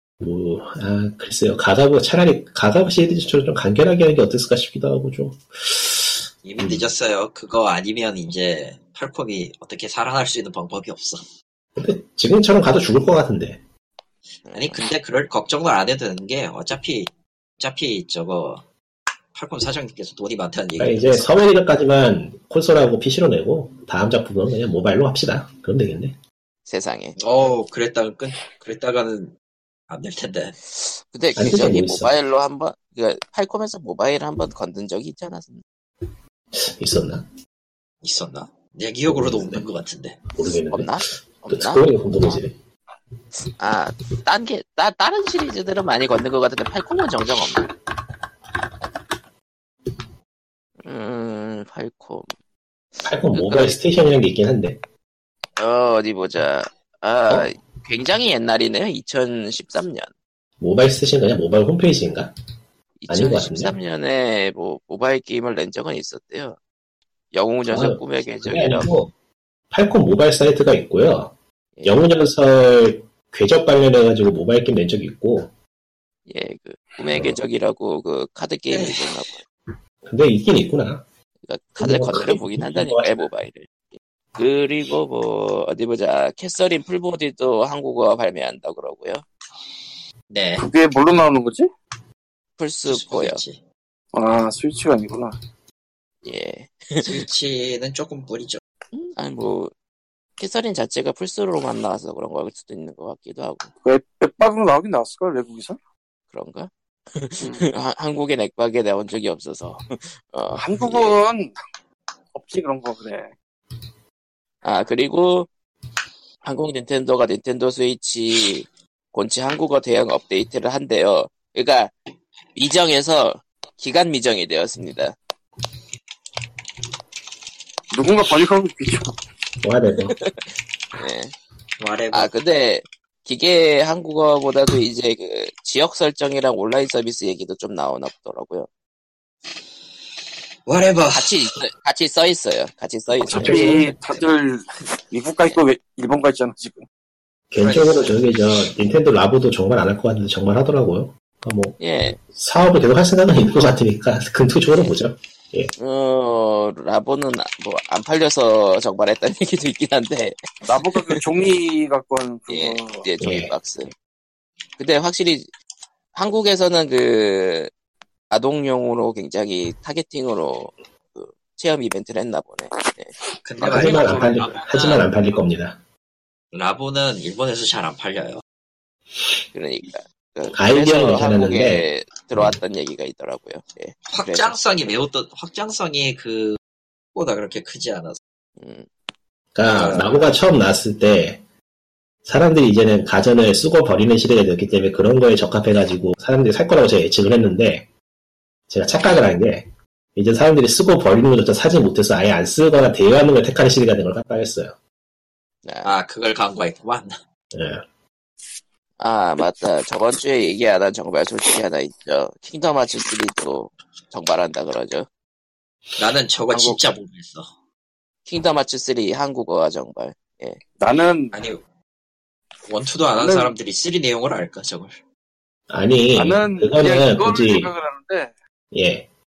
뭐, 아, 글쎄요. 가가부, 차라리, 가가부 시리즈처럼 좀 간결하게 하는 게 어땠을까 싶기도 하고, 좀. 이미 음. 늦었어요. 그거 아니면 이제 팔콤이 어떻게 살아날 수 있는 방법이 없어. 지금처럼 가도 죽을 것 같은데. 아니 근데 그럴 걱정을 안 해도 되는 게 어차피 어차피 저거 팔콤 사장님께서 돈이 많다는 그러니까 예, 얘기. 이제 서웨이력까지만 콘솔하고 PC로 내고, 다음 작품은 그냥 모바일로 합시다. 그럼 되겠네. 세상에. 어 그랬다가 끈 그랬다가는 안 될 텐데 근데 아니, 기존이 그게 있어. 모바일로 한번 그 팔콤에서 모바일 한번 건든 적이 있지 않았습니까? 있었나? 있었나? 내 기억으로도 없는 것 같은데 모르겠는데. 없나? 또 아, 없나? 특별히 궁금해지네. 아, 딴 게, 따, 다른 시리즈들은 많이 걷는 것 같은데, 팔콤은 정작 없나? 음, 팔콤. 음. 팔콘 모바일 스테이션이라는 게 있긴 한데. 어, 어디 보자. 어? 아, 굉장히 옛날이네요. 2013년. 모바일 스테이션 그냥 모바일 홈페이지인가? 아닌 것 같은데? 2013년에 뭐, 모바일 게임을 낸 적은 있었대요. 영웅전설 아, 꿈의 그게 계적이라고. 아니고, 팔콘 모바일 사이트가 있고요. 예, 영웅전설 궤적 관련해가지고 모바일 게임 낸 적이 있고, 예, 그, 꿈의 계적이라고 그 카드 게임이 에이. 있었나 봐요. 근데 있긴 있구나. 그러니까 카드를 그거 건드려 그- 보긴 그거 한다니까요, 하지. 모바일을. 그리고 뭐, 어디 보자. 캐서린 풀보디도 한국어 발매한다 그러고요. 네. 그게 뭘로 나오는 거지? 플스 거요. 스위치. 아, 스위치가 아니구나. 예. 스위치는 조금 무리죠. 음, 아니 뭐 캐서린 자체가 플스로만 나와서 그런 거일 수도 있는 것 같기도 하고 왜, 백박으로 나오긴 나왔을걸, 외국에서? 그런가? 음. 하- 한국의 액박에 나온 적이 없어서 어, 예. 한국은 없지, 그런 거, 그래. 아 그리고 한국 닌텐도가 닌텐도 스위치 곤치 한국어 대응 업데이트를 한대요. 그러니까 미정에서 기간 미정이 되었습니다. 누군가 번역하고 있겠죠. 와대고 예. 말해봐. 아 근데 기계 한국어보다도 이제 그 지역 설정이랑 온라인 서비스 얘기도 좀 나오나 보더라고요. 그 말해봐. 같이 있- 같이 써 있어요. 같이 써 있어요. 어차피 다들 미국 가 있고 왜 일본 가 있잖아, 지금. 개인적으로 저기 저 닌텐도 라보도 정말 안 할 것 같은데 정말 하더라고요. 그러니까 뭐 예, 사업을 계속 할 생각은 있는 것 같으니까 근투적으로 보죠. 어 라보는 뭐 안 팔려서 정발했다는 얘기도 있긴 한데 나보고 그 종이 갖고 온 그거. 예, 이제 예. 종이박스. 근데 확실히 한국에서는 그 아동용으로 굉장히 타겟팅으로 그 체험 이벤트를 했나 보네. 예. 아, 근데 아, 하지만 안 말해봐. 팔릴 하지만 안 팔릴 겁니다. 라보는 일본에서 잘 안 팔려요. 그러니까 그 아이디어는 그래서 괜찮았는데. 한국에 들어왔던 얘기가 있더라고요. 예. 확장성이 매우 또 확장성이 그 보다 그렇게 크지 않아서 음, 그러니까 라보가 처음 나왔을 때 사람들이 이제는 가전을 쓰고 버리는 시대가 되었기 때문에 그런 거에 적합해가지고 사람들이 살 거라고 제가 예측을 했는데 제가 착각을 한 게 이제 사람들이 쓰고 버리는 것조차 사지 못해서 아예 안 쓰거나 대여하는 걸 택하는 시대가 된 걸 깜빡했어요. 아, 아 그걸 광고했구만. 예. 아, 맞다. 저번 주에 얘기 안 한 정발 솔직히 하나 있죠. 킹덤 아츠 3도 정발한다 그러죠. 나는 저거 광고- 진짜 모르겠어. 킹덤 아츠 3 한국어화 정발. 나는, 아니 원투도 안 한 나는- 사람들이 쓰리 내용을 알까 저걸. 아니 나는 그냥 예. 그거는 이걸 굳이 생각을 하는데, 예.